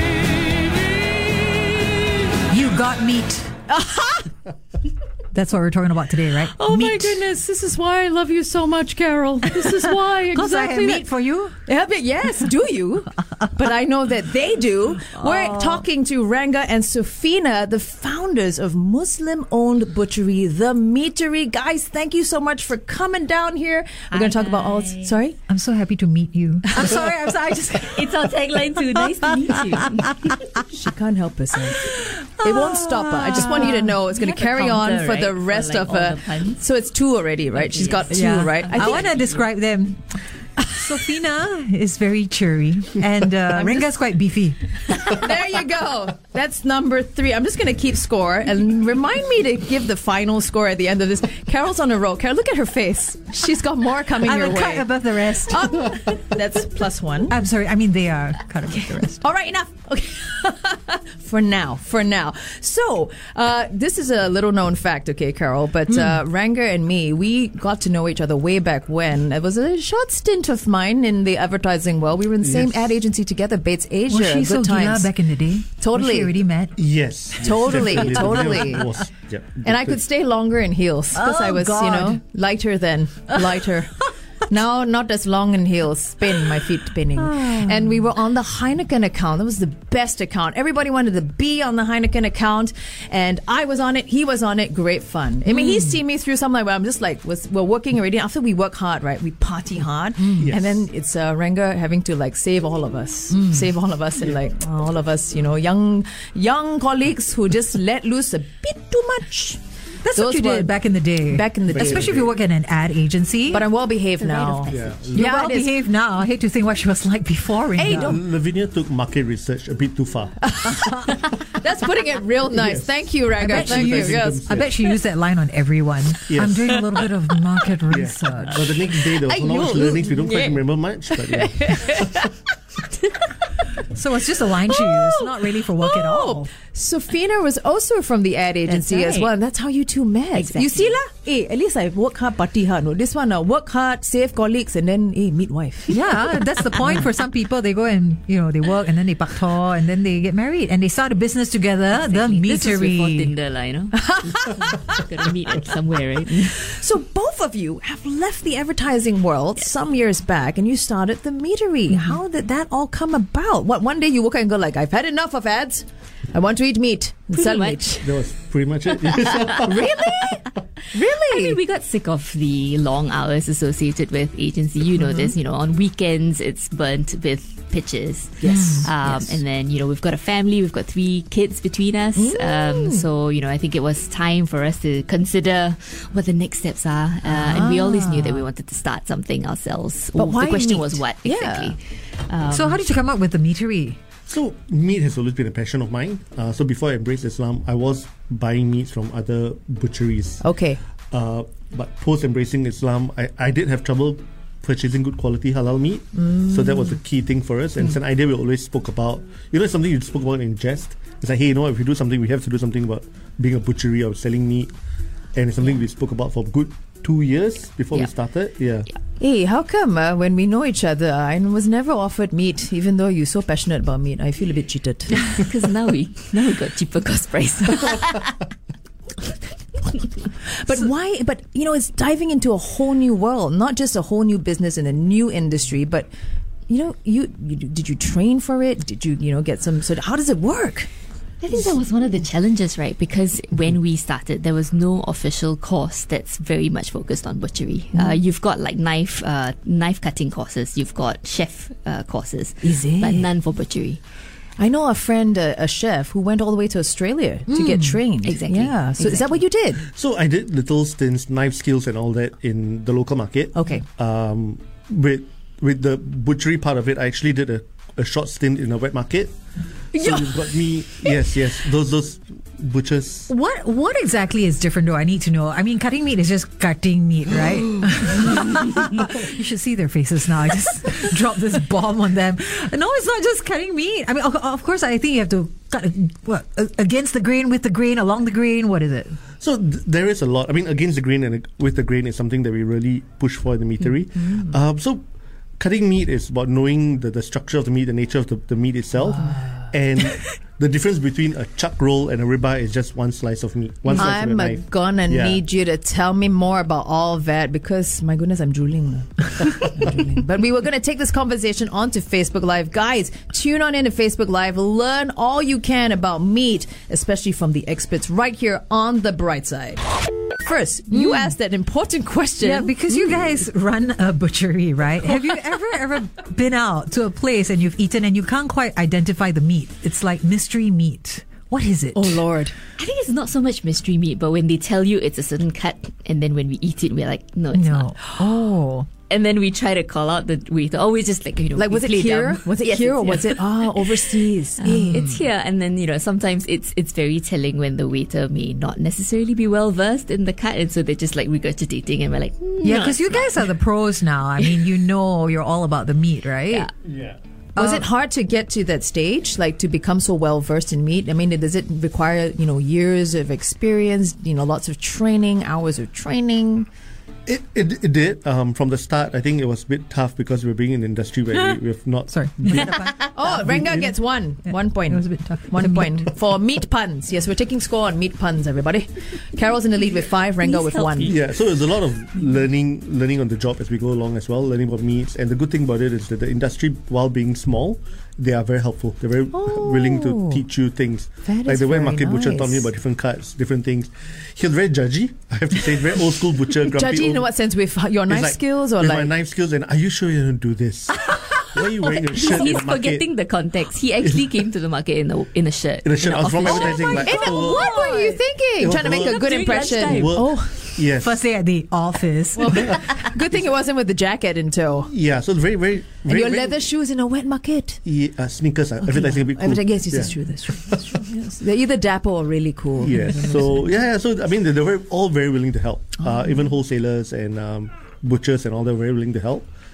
You got meat. That's what we're talking about today, right? Oh my meat. goodness, this is why I love you so much, Carol. This is why Because I have exactly meat that. for you. Yeah, but yes, do you? But I know that they do. We're talking to Ranga and Sufina, the founders of Muslim-owned butchery, The Meatery. Guys, thank you so much for coming down here. We're going to talk about all. Sorry, I'm so happy to meet you. I'm sorry. I'm sorry. I just It's our tagline too. Nice to meet you. she can't help herself. It won't stop her. I just want you to know it's going have to a carry on counter, for the right, for rest like of all her. the puns? So it's two already, right? She's got two, right? I, want to describe them. Sofina is very cheery, and uh, Renga's quite beefy. There you go. That's number three. I'm just going to keep score and remind me to give the final score at the end of this. Carol's on a roll. Carol, look at her face. She's got more coming I'm your a cut way. above the rest. Up. That's plus one. Oh, I'm sorry. I mean, they are cut above the rest. All right, enough. Okay. for now, for now. So, uh, this is a little known fact, okay, Carol, but Hmm. uh, Ranga and me, we got to know each other way back when. It was a short stint of mine in the advertising world. We were in the same ad agency together, Bates Asia. Was she Good so gila times. back in the day? Was Totally. she already mad? Yes. yes, Totally, definitely. totally. Yeah, of course. Yeah. And I could stay longer in heels because Oh, I was, you God. know, lighter then, lighter. now not as long in heels. Pin my feet pinning. Ah. and we were on the Heineken account. That was the best account. Everybody wanted to be on the Heineken account, and I was on it. He was on it. Great fun. I Mm. mean, he's seen me through something like where I'm just like, was we're working already. After we work hard, right? We party Mm. hard, Yes. and then it's uh, Renga having to like save all of us, Mm. save all of us, and like all of us, you know, young young colleagues who just let loose a bit too much. That's what Those you were- did back in the day. Back in the day. Especially if you work at an ad agency. But I'm well behaved now. Yeah. You're Yeah, well it is. behaved now. I hate to think what she was like before. Renga. Hey, don't- Lavinia took market research a bit too far. That's putting it real nice. Thank you, Raga. bet Thank she you. is. Yes. I bet she used that line on everyone. Yes. I'm doing a little bit of market research. But the next day, there was a lot of Aiyo. learnings. We don't quite Yeah. remember much. But yeah. So it's just a line she used, not really for work at all. Sofina was also from the ad agency That's as well, right. and that's how you two met. You see lah? Eh, at least I work hard, party hard. No, this one, uh, work hard, save colleagues, and then eh, meet wife. Yeah, that's the point for some people. They go and you know they work and then they paktor and then they get married and they start a business together. The This was before meatery. Tinder, lah, you know. Gotta meet at somewhere, right? So both of you have left the advertising world some years back, and you started the meatery. How did that all come about? What one day you woke up and go like, "I've had enough of ads. I want to eat meat." And Pretty sell much. That was pretty much it. Yes. meat. Really? I mean, we got sick of the long hours associated with agency. You know Mm-hmm. this, you know, on weekends it's burnt with pitches. Yes. Um, And then, you know, we've got a family, we've got three kids between us. Mm. Um, so, you know, I think it was time for us to consider what the next steps are. Uh, And we always knew that we wanted to start something ourselves. Ah. But why the question meat? was what Yeah. exactly? Um, So how did you come up with the meatery? so, meat has always been a passion of mine. Uh, so, before I embraced Islam, I was buying meats from other butcheries. Okay. Uh, but post embracing Islam, I, I did have trouble purchasing good quality halal meat. So that was the key thing for us. And it's an idea we always spoke about. You know, it's something you spoke about in jest. It's like, hey, you know, what, if we do something, we have to do something about being a butchery or selling meat. And it's something we spoke about for a good two years before we Yeah. started. Yeah. Hey, how come uh, when we know each other, I was never offered meat, even though you're so passionate about meat? I feel a bit cheated. Because now we now we got cheaper cost price. But why? But you know, it's diving into a whole new world, not just a whole new business and a new industry, but. You know, you, you did you train for it? Did you, you know, get some sort of how does it work? I think that was one of the challenges, right? Because when we started, there was no official course that's very much focused on butchery. Uh, Mm. you've got like knife, uh, knife cutting courses. You've got chef uh, courses, Is it? but none for butchery. I know a friend, uh, a, a chef, who went all the way to Australia to get trained. Exactly. Yeah. So is that what you did? So I did little stints, knife skills, and all that in the local market. Okay. Um, with with the butchery part of it, I actually did a, a short stint in a wet market. So Yeah. you've got me, yes, yes, those those butchers. What what exactly is different though? I need to know. I mean, cutting meat is just cutting meat, right? you should see their faces now. I just dropped this bomb on them. No, it's not just cutting meat. I mean, of- of course, I think you have to cut uh, what, uh, against the grain, with the grain, along the grain. What is it? So th- there is a lot. I mean, against the grain and ag- with the grain is something that we really push for in the meatery. Mm-hmm. Um, so cutting meat is about knowing the, the structure of the meat, the nature of the, the meat itself, Ah. and the difference between a chuck roll and a ribeye is just one slice of meat, one slice of I'm a uh, knife. gonna Yeah. need you to tell me more about all that because my goodness, I'm drooling. I'm drooling. But we were gonna take this conversation onto Facebook Live, guys. Tune on into Facebook Live. Learn all you can about meat, especially from the experts, right here on the Bright Side. First, you asked that important question. Yeah, because you guys run a butchery, right? Have you ever ever been out to a place and you've eaten and you can't quite identify the meat? It's like mystery meat. What is it? oh Lord, I think it's not so much mystery meat, but when they tell you it's a certain cut, and then when we eat it, we're like, no, it's no. not. Oh, And then we try to call out the waiter. Always just like you know, like was it we play here? dumb. Was it Yes, here it's or Uh-huh. was it ah overseas? Um, Eh. It's here, and then you know sometimes it's it's very telling when the waiter may not necessarily be well versed in the cut, and so they're just like regurgitating, and we're like, "Hmm, yeah, "No, because you guys are the pros now. I mean, you know, you're all about the meat, right? Yeah. Yeah. Was it hard to get to that stage, like to become so well versed in meat? I mean, does it require you know years of experience, you know, lots of training, hours of training? It, it, it did. Um, from the start, I think it was a bit tough because we're being in an industry where we, we've not. Sorry. Oh, Renga gets one, one point. it was a bit tough. One It's a point for meat puns. Yes, we're taking score on meat puns, everybody. Carol's in the lead with five, Renga Please with help one. me. Yeah, so there's a lot of learning, learning on the job as we go along as well, learning about meats. And the good thing about it is that the industry, while being small, they are very helpful. They're very willing to Oh. teach you things. That like is the way very Market Butcher taught me nice. about different cuts, different things. He was very judgy. I have to say, very old school butcher. grumpy Judgy, in old- what sense? With your It's knife like, skills or with like? my knife skills? And are you sure you don't do this? Why are you wearing a shirt? in He's the market? forgetting the context. He actually came to the market in a in a shirt. In a shirt, I was from office advertising. like, Eh, oh, what were you thinking? It Trying to was make a work. good During impression. lunchtime. Work. Oh, yes. First day at the office. good thing it wasn't with the jacket in tow. Yeah, so it's very, very, And very your very- leather shoes in a wet market. Yeah, uh, sneakers are advertising a bit cool. Everything, yes, yes, yeah. that's true. That's true. That's true yes. They're either dapper or really cool. Yes. So yeah, yeah. So I mean, they, they were all very willing to help. Oh. Uh, even wholesalers and um, butchers and all, they're very willing to help,